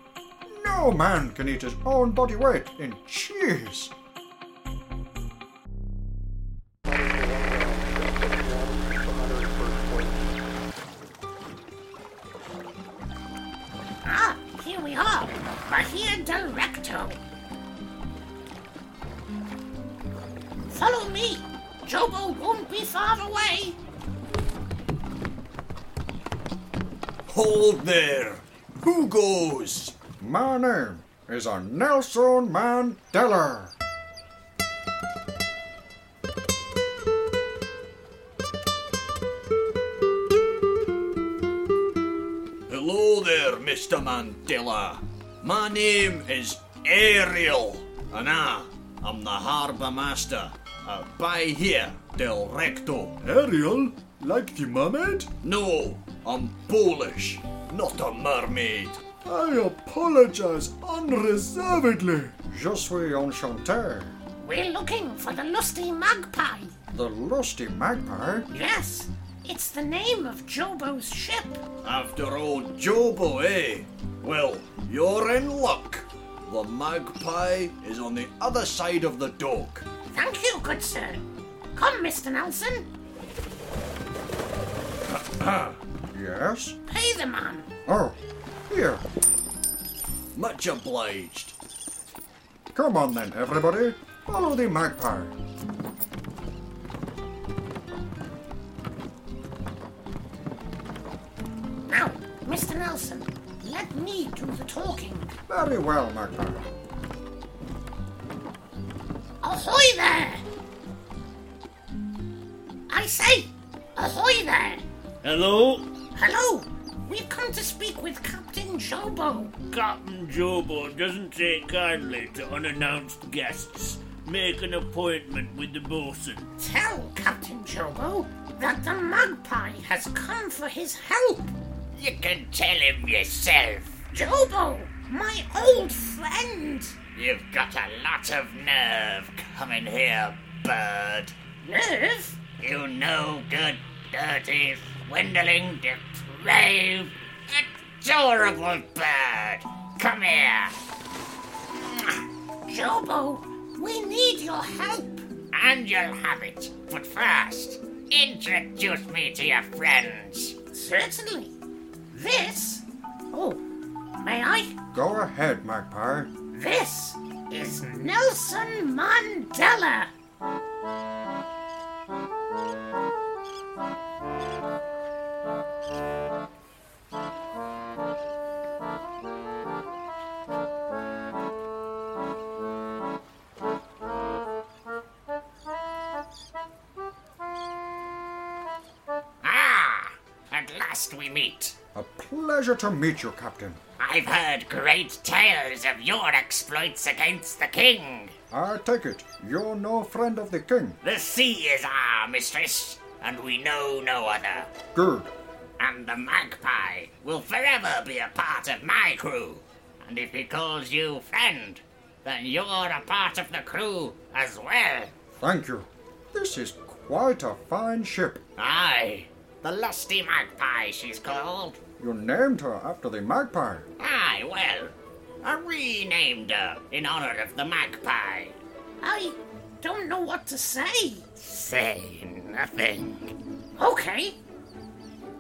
No man can eat his own body weight in cheese. There! Who goes? My name is a Nelson Mandela. Hello there, Mr. Mandela. My name is Ariel, and I am the harbour master at Bahia, del Recto. Ariel? Like the mermaid? No, I'm Polish, not a mermaid. I apologize unreservedly. Je suis enchanté. We're looking for the lusty magpie. The lusty magpie? Yes, it's the name of Jobo's ship. After old Jobo, eh? Well, you're in luck. The magpie is on the other side of the dock. Thank you, good sir. Come, Mr. Nelson. Yes? Pay the man. Oh, here. Much obliged. Come on then, everybody. Follow the magpie. Now, Mr. Nelson, let me do the talking. Very well, magpie. Ahoy there! I say, ahoy there! hello? Hello! We've come to speak with Captain Jobo. Captain Jobo doesn't take kindly to unannounced guests. Make an appointment with the bosun. Tell Captain Jobo that the magpie has come for his help. You can tell him yourself. Jobo, my old friend. You've got a lot of nerve coming here, bird. Nerve? You no good, dirty, swindling, depraved, adorable bird. Come here. Jobo, we need your help. And you'll have it. But first, introduce me to your friends. Certainly. This. Oh, may I? Go ahead, Magpie. This is Nelson Mandela. Ah, we meet. A pleasure to meet you, Captain. I've heard great tales of your exploits against the king. I take it you're no friend of the king. The sea is our mistress, and we know no other. Good. And the magpie will forever be a part of my crew. And if he calls you friend, then you're a part of the crew as well. Thank you. This is quite a fine ship. Aye, the lusty magpie she's called. You named her after the magpie. Aye, well, I renamed her in honor of the magpie. I don't know what to say. Say nothing. Okay,